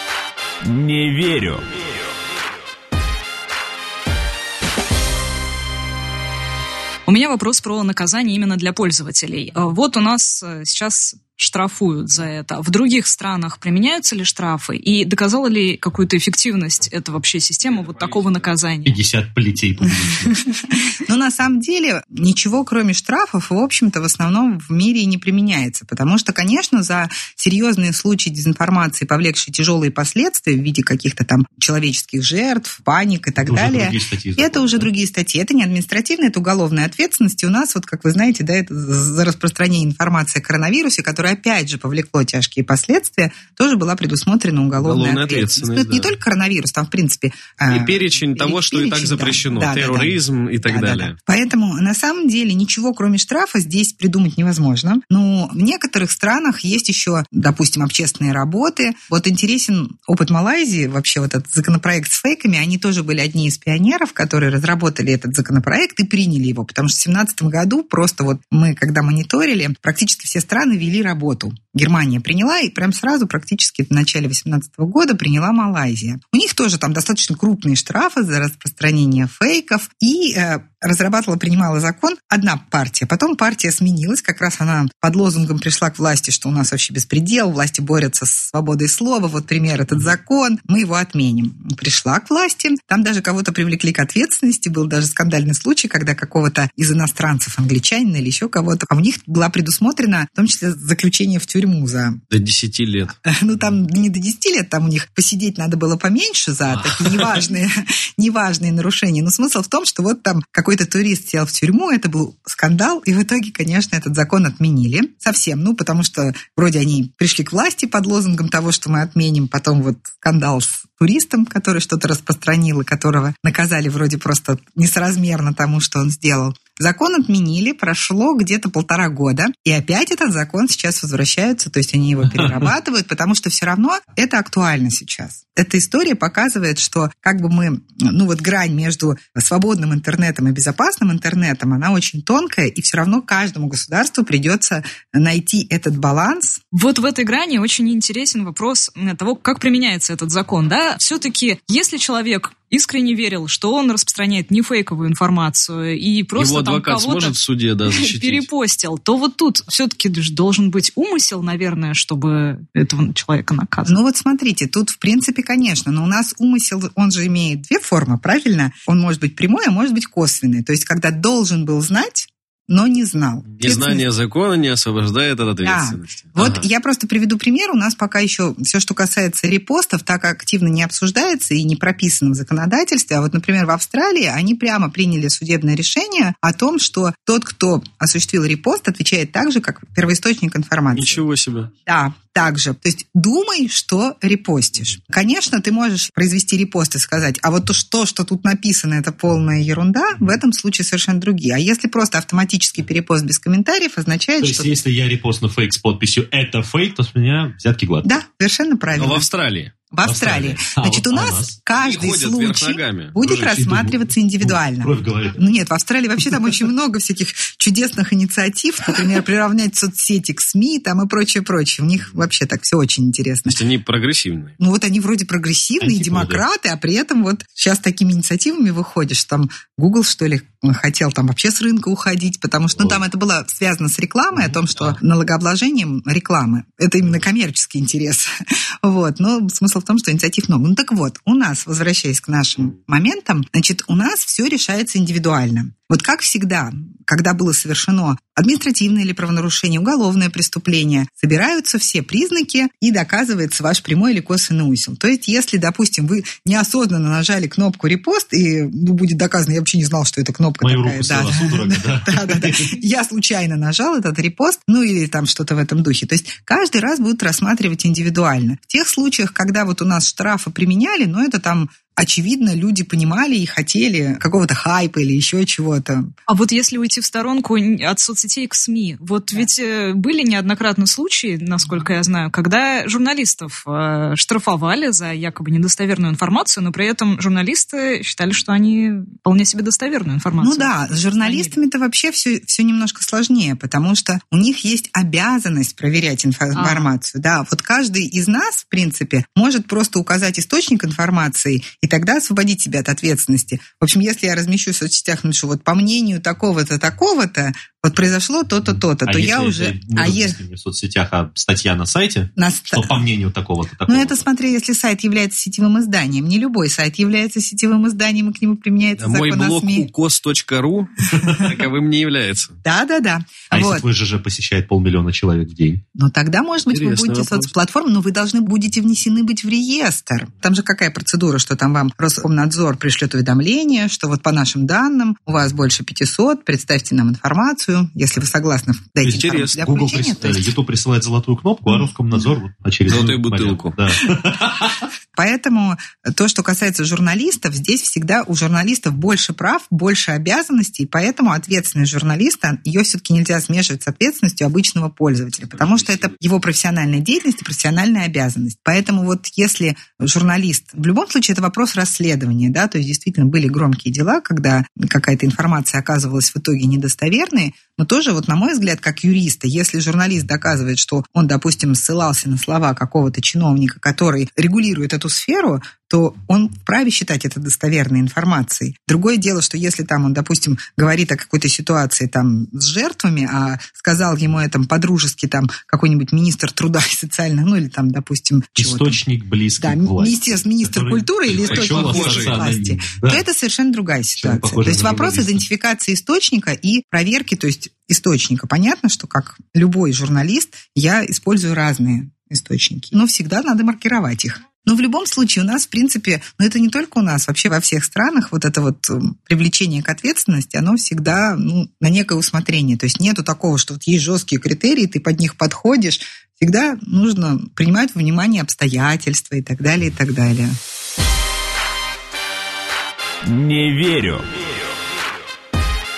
Не верю. У меня вопрос про наказание именно для пользователей. Э, вот у нас э, сейчас штрафуют за это. В других странах применяются ли штрафы? И доказала ли какую-то эффективность эта вообще система вот такого наказания? 50 плетей Ну, на самом деле, ничего кроме штрафов, в общем-то, в основном в мире и не применяется. Потому что, конечно, за серьезные случаи дезинформации, повлекшие тяжелые последствия в виде каких-то там человеческих жертв, паник и так далее, это уже другие статьи. Это не административная, это уголовная ответственность. И у нас, вот как вы знаете, да, это за распространение информации о коронавирусе, который которое опять же повлекло тяжкие последствия, тоже была предусмотрена уголовная, уголовная ответственность. ответственность. Да. Не только коронавирус, там, в принципе... И а, перечень того, что перечень, и так запрещено. Да, терроризм да, да. и так да, далее. Да, да. Поэтому, на самом деле, ничего, кроме штрафа, здесь придумать невозможно. Но в некоторых странах есть еще, допустим, общественные работы. Вот интересен опыт Малайзии, вообще вот этот законопроект с фейками. Они тоже были одни из пионеров, которые разработали этот законопроект и приняли его. Потому что в 2017 году просто вот мы, когда мониторили, практически все страны вели работу работу. Германия приняла, и прям сразу, практически в начале 2018 года, приняла Малайзия. У них тоже там достаточно крупные штрафы за распространение фейков, и э, разрабатывала, принимала закон одна партия. Потом партия сменилась, как раз она под лозунгом пришла к власти, что у нас вообще беспредел, власти борются с свободой слова, вот пример этот закон, мы его отменим. Пришла к власти, там даже кого-то привлекли к ответственности, был даже скандальный случай, когда какого-то из иностранцев, англичанина или еще кого-то, а у них была предусмотрена в том числе заключение в тюрьму за... До 10 лет. Ну, там не до 10 лет, там у них посидеть надо было поменьше за такие неважные, неважные нарушения. Но смысл в том, что вот там какой-то турист сел в тюрьму, это был скандал, и в итоге, конечно, этот закон отменили совсем. Ну, потому что вроде они пришли к власти под лозунгом того, что мы отменим, потом вот скандал с туристом, который что-то распространил, и которого наказали вроде просто несоразмерно тому, что он сделал. Закон отменили, прошло где-то полтора года, и опять этот закон сейчас возвращается, то есть они его перерабатывают, потому что все равно это актуально сейчас. Эта история показывает, что как бы мы, ну вот грань между свободным интернетом и безопасным интернетом, она очень тонкая, и все равно каждому государству придется найти этот баланс. Вот в этой грани очень интересен вопрос того, как применяется этот закон. Да? Все-таки, если человек искренне верил, что он распространяет не фейковую информацию и просто Его там адвокат кого-то сможет в суде да, защитить? перепостил, то вот тут все-таки должен быть умысел, наверное, чтобы этого человека наказывать. Ну вот смотрите, тут в принципе, конечно, но у нас умысел, он же имеет две формы, правильно? Он может быть прямой, а может быть косвенный. То есть когда должен был знать, но не знал. Незнание закона не освобождает от ответственности. Да. Вот ага. я просто приведу пример. У нас пока еще все, что касается репостов, так активно не обсуждается и не прописано в законодательстве. А вот, например, в Австралии они прямо приняли судебное решение о том, что тот, кто осуществил репост, отвечает так же, как первоисточник информации. Ничего себе. Да, также. То есть думай, что репостишь. Конечно, ты можешь произвести репост и сказать, а вот то, что, что тут написано, это полная ерунда, в этом случае совершенно другие. А если просто автоматический перепост без комментариев, означает, то что... То есть, если я репостну фейк с подписью «это фейк», то с меня взятки гладкие. Да, совершенно правильно. Но в Австралии. В Австралии. А, Значит, у нас, а у нас? каждый случай будет рассматриваться индивидуально. Кровь. Ну нет, в Австралии вообще там очень много всяких чудесных инициатив, например, приравнять соцсети к СМИ там и прочее, прочее. У них вообще так все очень интересно. То есть они прогрессивные. Ну вот они вроде прогрессивные, демократы, а при этом вот сейчас такими инициативами выходишь. Там Google, что ли, хотел там вообще с рынка уходить, потому что ну, там это было связано с рекламой, о том, что налогообложением рекламы. Это именно коммерческий интерес. Вот. Но смысл в том, что инициатив много. Ну так вот, у нас, возвращаясь к нашим моментам, значит, у нас все решается индивидуально. Вот как всегда, когда было совершено административное или правонарушение, уголовное преступление, собираются все признаки и доказывается ваш прямой или косвенный умысел. То есть, если, допустим, вы неосознанно нажали кнопку «репост», и ну, будет доказано, я вообще не знал, что эта кнопка Мою такая. руку села судорога, да? да, да, да. Я случайно нажал этот репост, ну или там что-то в этом духе. То есть каждый раз будут рассматривать индивидуально. В тех случаях, когда вот у нас штрафы применяли, ну это там очевидно, люди понимали и хотели какого-то хайпа или еще чего-то. А вот если уйти в сторонку от соцсетей к СМИ, вот да. ведь э, были неоднократно случаи, насколько я знаю, когда журналистов э, штрафовали за якобы недостоверную информацию, но при этом журналисты считали, что они вполне себе достоверную информацию. Ну да, с журналистами-то вообще все, все немножко сложнее, потому что у них есть обязанность проверять информацию. А. Да, вот каждый из нас, в принципе, может просто указать источник информации и тогда освободить себя от ответственности. В общем, если я размещу в соцсетях, ну вот по мнению такого-то, такого-то, вот произошло то-то, то-то, а то если я уже... А е... в соцсетях, а статья на сайте, на... что по мнению такого-то, такого Ну, это смотри, если сайт является сетевым изданием. Не любой сайт является сетевым изданием, и к нему применяется да, закон Мой блог ukos.ru таковым не является. Да-да-да. А вот. если твой ЖЖ посещает полмиллиона человек в день? Ну, тогда, может быть, Интересный вы будете вопрос. соцплатформой, но вы должны будете внесены быть в реестр. Там же какая процедура, что там вам Роскомнадзор пришлет уведомление, что вот по нашим данным у вас больше 500, представьте нам информацию, если вы согласны дайте Интересно. информацию для Google прис- есть- YouTube присылает золотую кнопку, а Роскомнадзор вот очередную Золотую бутылку. Да. Поэтому то, что касается журналистов, здесь всегда у журналистов больше прав, больше обязанностей, поэтому ответственность журналиста, ее все-таки нельзя смешивать с ответственностью обычного пользователя, потому что это его профессиональная деятельность и профессиональная обязанность. Поэтому вот если журналист, в любом случае это вопрос расследования, да, то есть действительно были громкие дела, когда какая-то информация оказывалась в итоге недостоверной, но тоже вот на мой взгляд, как юриста, если журналист доказывает, что он, допустим, ссылался на слова какого-то чиновника, который регулирует эту сферу, то он вправе считать это достоверной информацией. Другое дело, что если там он, допустим, говорит о какой-то ситуации там с жертвами, а сказал ему это по-дружески там какой-нибудь министр труда и социальных, ну или там, допустим, чего там. Источник близкий Да, к власти. министр, который культуры или источник близкий к власти. Да. то это совершенно другая ситуация. То есть вопрос идентификации источника и проверки, то есть источника. Понятно, что как любой журналист, я использую разные источники, но всегда надо маркировать их. Но в любом случае у нас, в принципе, но это не только у нас, вообще во всех странах вот это вот эм, привлечение к ответственности, оно всегда ну, на некое усмотрение. То есть нету такого, что вот есть жесткие критерии, ты под них подходишь. Всегда нужно принимать во внимание обстоятельства и так далее, и так далее. Не верю.